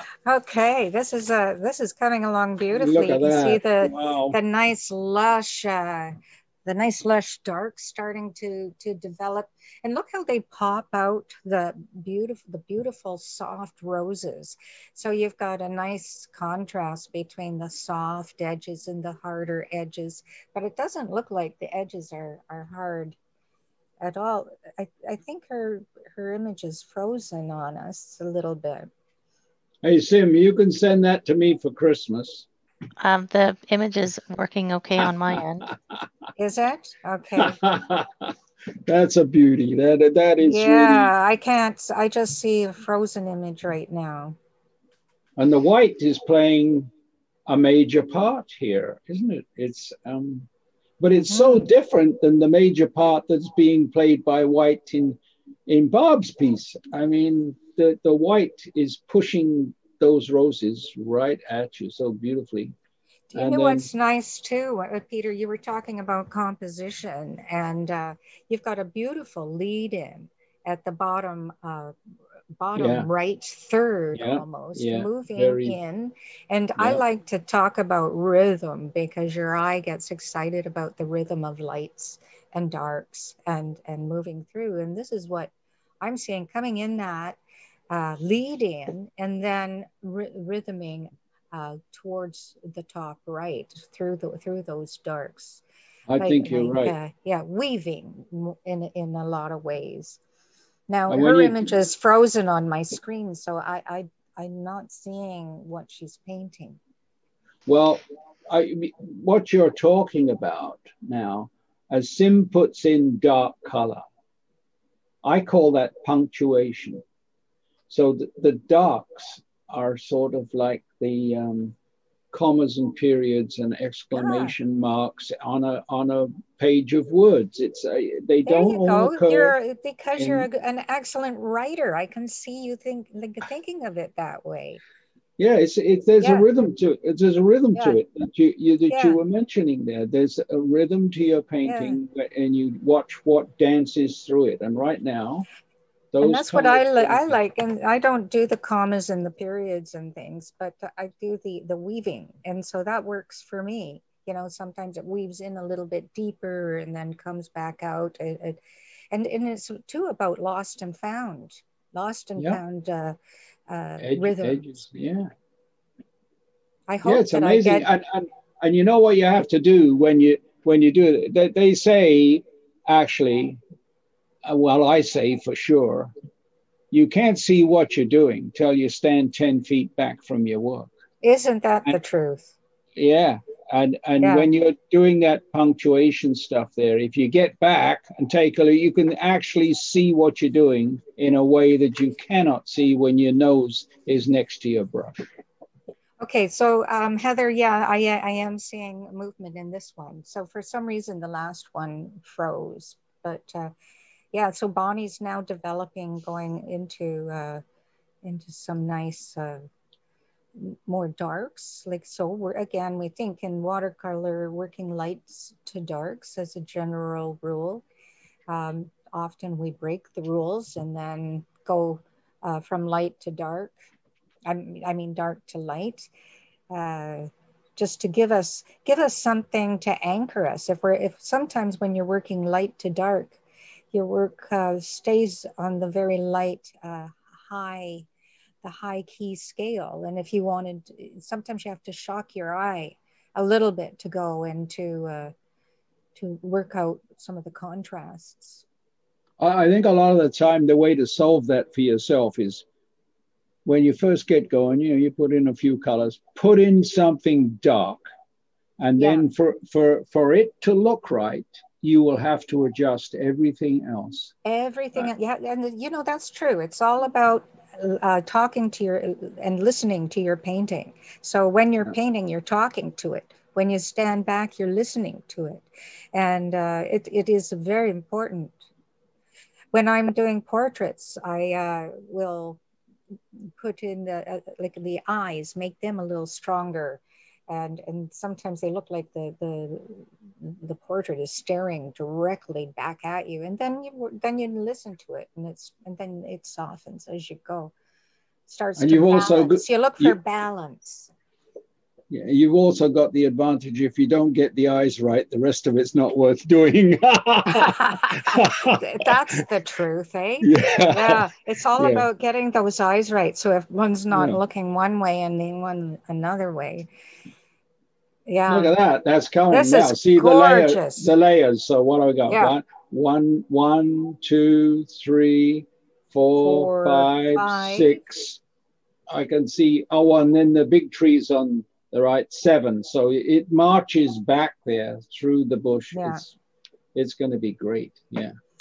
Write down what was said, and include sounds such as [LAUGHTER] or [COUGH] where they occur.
okay. This is uh this is coming along beautifully. you that. see the wow. the nice lush uh the nice lush dark starting to to develop and look how they pop out the beautiful the beautiful soft roses so you've got a nice contrast between the soft edges and the harder edges but it doesn't look like the edges are are hard at all i, I think her her image is frozen on us a little bit hey sim you can send that to me for christmas um, the image is working okay on my end. [LAUGHS] Is it? Okay. [LAUGHS] That's a beauty. That that is. Yeah, really... I can't. I just see a frozen image right now. And the white is playing a major part here, isn't it? It's um, but it's so mm-hmm. different than the major part that's being played by white in in Bob's piece. I mean, the the white is pushing those roses right at you so beautifully. Do you and know what's nice too, Peter? You were talking about composition, and uh, you've got a beautiful lead in at the bottom, uh, bottom yeah. right third yeah. almost, yeah. moving Very, in. And I like to talk about rhythm because your eye gets excited about the rhythm of lights and darks and and moving through. And this is what I'm seeing coming in that uh, lead in and then ry- rhythming uh, towards the top right through the through those darks. I like, think you're like, right. Uh, yeah, weaving in in a lot of ways. Now her you, image is frozen on my screen, so I, I I'm not seeing what she's painting. Well, I, what you're talking about now, as Sim puts in dark color, I call that punctuation. So the, the darks are sort of like the um, commas and periods and exclamation ah. marks on a on a page of words. It's they there don't you go. Occur you're, because in, you're a, an excellent writer. I can see you think like, thinking of it that way. Yeah, it's it, there's yeah. a rhythm to it. There's a rhythm yeah. to it that you, you that yeah. you were mentioning there. There's a rhythm to your painting, and you watch what dances through it. And right now, those and that's what I li- I like, and I don't do the commas and the periods and things, but I do the the weaving, and so that works for me. You know, sometimes it weaves in a little bit deeper and then comes back out. It, it, and and it's too about lost and found, lost and found uh, uh, Edge, rhythm. Edges, yeah. I hope yeah, it's amazing. Get... And, and and you know what you have to do when you when you do it. They, they say actually well, I say for sure, you can't see what you're doing till you stand 10 feet back from your work. Isn't that and, the truth? Yeah. And, and yeah. when you're doing that punctuation stuff there, if you get back and take a look, you can actually see what you're doing in a way that you cannot see when your nose is next to your brush. Okay, so um, Heather, yeah, I, I am seeing movement in this one. So for some reason, the last one froze, but uh, yeah, so Bonnie's now developing, going into uh, into some nice uh, more darks. Like so, we're again we think in watercolor working lights to darks as a general rule. Um, often we break the rules and then go uh, from light to dark. I, I mean dark to light. Uh, just to give us give us something to anchor us if we're if sometimes when you're working light to dark your work uh, stays on the very light, uh, high, the high key scale. And if you wanted, sometimes you have to shock your eye a little bit to go and to uh, to work out some of the contrasts. I think a lot of the time the way to solve that for yourself is when you first get going, you know, you put in a few colors, put in something dark, and yeah. then for for for it to look right, you will have to adjust everything else. Everything, right. yeah, and you know that's true. It's all about uh, talking to your and listening to your painting. So when you're yeah. painting, you're talking to it. When you stand back, you're listening to it, and uh, it it is very important. When I'm doing portraits, I uh, will put in the uh, like the eyes, make them a little stronger, and and sometimes they look like the the the portrait is staring directly back at you, and then you then you listen to it, and it's and then it softens as you go. Starts and to you balance. also you look for you, balance yeah, you've also got the advantage if you don't get the eyes right, the rest of it's not worth doing. [LAUGHS] That's the truth, eh? Yeah. yeah. It's all yeah. about getting those eyes right. So if one's not yeah. looking one way and then one another way. Yeah. Look at that. That's coming this now. See gorgeous. the layer, the layers. So what do I got? Yeah. One, one, one, two, three, four, four five, five, six. I can see. Oh, and then the big trees on the right seven. So it marches back there through the bush. Yeah. It's, it's going to be great. Yeah.